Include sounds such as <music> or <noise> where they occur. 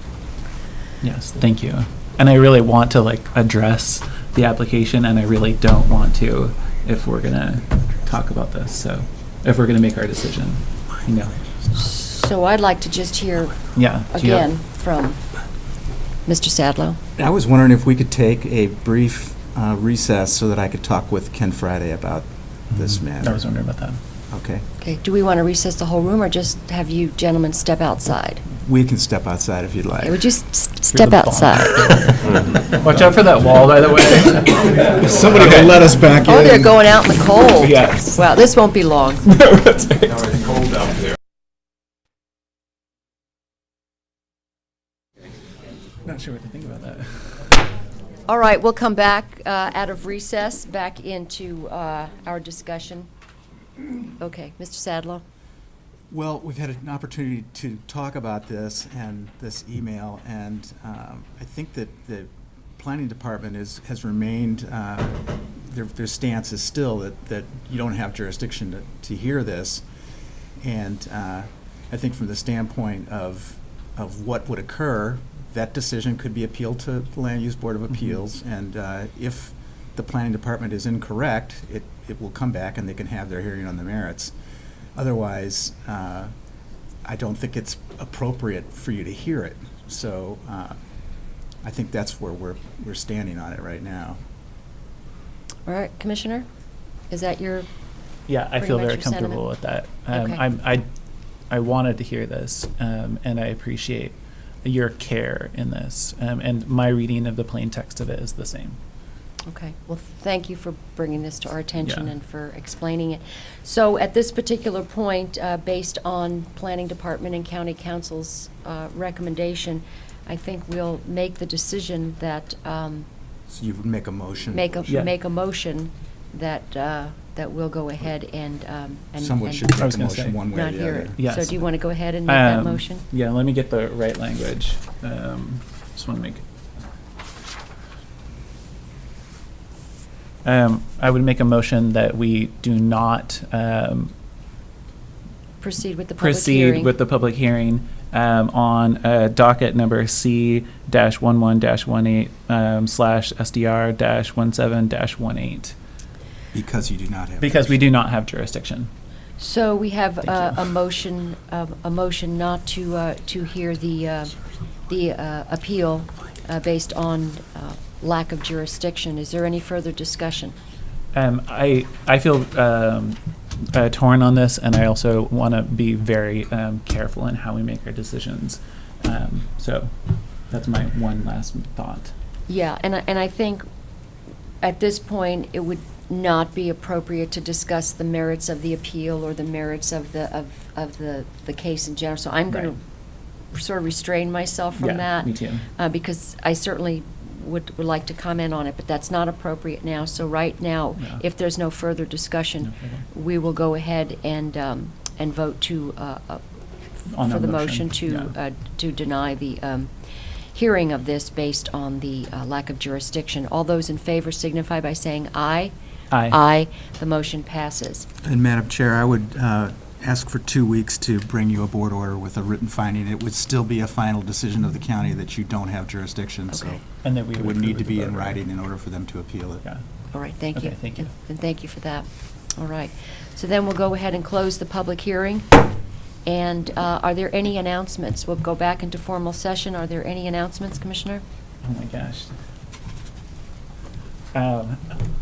Yes, thank you. And I really want to like address the application and I really don't want to if we're gonna talk about this, so, if we're gonna make our decision, you know, So I'd like to just hear yeah. do you have- again from Mr. Sadlow. I was wondering if we could take a brief uh, recess so that I could talk with Ken Friday about this matter. I was wondering about that. Okay, Okay, do we want to recess the whole room or just have you gentlemen step outside? we can step outside if you'd Okay, like. Would you s- s- step the bond. <laughs> outside? Watch out for that wall, by the way. <laughs> If somebody could let us back in. Oh, they're going out in the cold. <laughs> Yes. Wow, this won't be long. Not sure what to think about that. All right, we'll come back uh, out of recess, back into uh, our discussion. Okay, Mr. Sadlow? Well, we've had an opportunity to talk about this and this email, and um, I think that the planning department is, has remained, uh, their, their stance is still that, that you don't have jurisdiction to, to hear this. And uh, I think from the standpoint of, of what would occur, that decision could be appealed to the Land Use Board of Appeals. And uh, if the planning department is incorrect, it, it will come back and they can have their hearing on the merits. Otherwise, uh, I don't think it's appropriate for you to hear it. So uh, I think that's where we're, we're standing on it right now. All right, Commissioner? Is that your, Yeah, I Pretty feel much very your comfortable with that. Um, Okay. I'm, I, I wanted to hear this, um, and I appreciate your care in this. Um, and my reading of the plain text of it is the same. okay, well, thank you for bringing this to our attention Yeah. and for explaining it. So at this particular point, uh, based on Planning Department and County Council's uh, recommendation, I think we'll make the decision that, um, So you would make a motion. make a, Yeah. make a motion that, uh, that we'll go ahead and. um, and- Someone and- should I was make a gonna say. motion one way or not the hear other. it. So Yes. do you want to go ahead and make that Um, motion? Yeah, let me get the right language. Um, Just want to make. Um, I would make a motion that we do not um, Proceed with the public hearing? proceed with the public hearing um, on uh, docket number C-11-18 um, slash SDR-17-18, Because you do not have. because we do not have jurisdiction. So we have Thank uh, you. a motion, uh, a motion not to, uh, to hear the, uh, the uh, appeal uh, based on uh, lack of jurisdiction. Is there any further discussion? Um, I I feel um, uh, torn on this, and I also want to be very um, careful in how we make our decisions. Um, so that's my one last thought. Yeah, and I, and I think at this point, it would not be appropriate to discuss the merits of the appeal or the merits of the, of, of the, the case in general. So I'm going to sort of restrain myself Yeah, from that. me too. uh, because I certainly would, would like to comment on it, but that's not appropriate now. So right now, Yeah. if there's no further No discussion, problem. we will go ahead and, um, and vote to, uh, uh, On for the the motion motion, to, yeah. uh, to deny the um, hearing of this based on the uh, lack of jurisdiction. All those in favor signify by saying aye. Aye. The motion passes. And Madam Chair, I would uh, ask for two weeks to bring you a board order with a written finding. It would still be a final decision of the county that you don't have jurisdiction, so Okay. And that we it would would approve need to the be vote, in right? writing in order for them to appeal it. Yeah. All right, thank you. Okay, thank you. And- And thank you for that. All right. So then we'll go ahead and close the public hearing. And uh, are there any announcements? We'll go back into formal session. Are there any announcements, Commissioner? Oh my gosh. Um,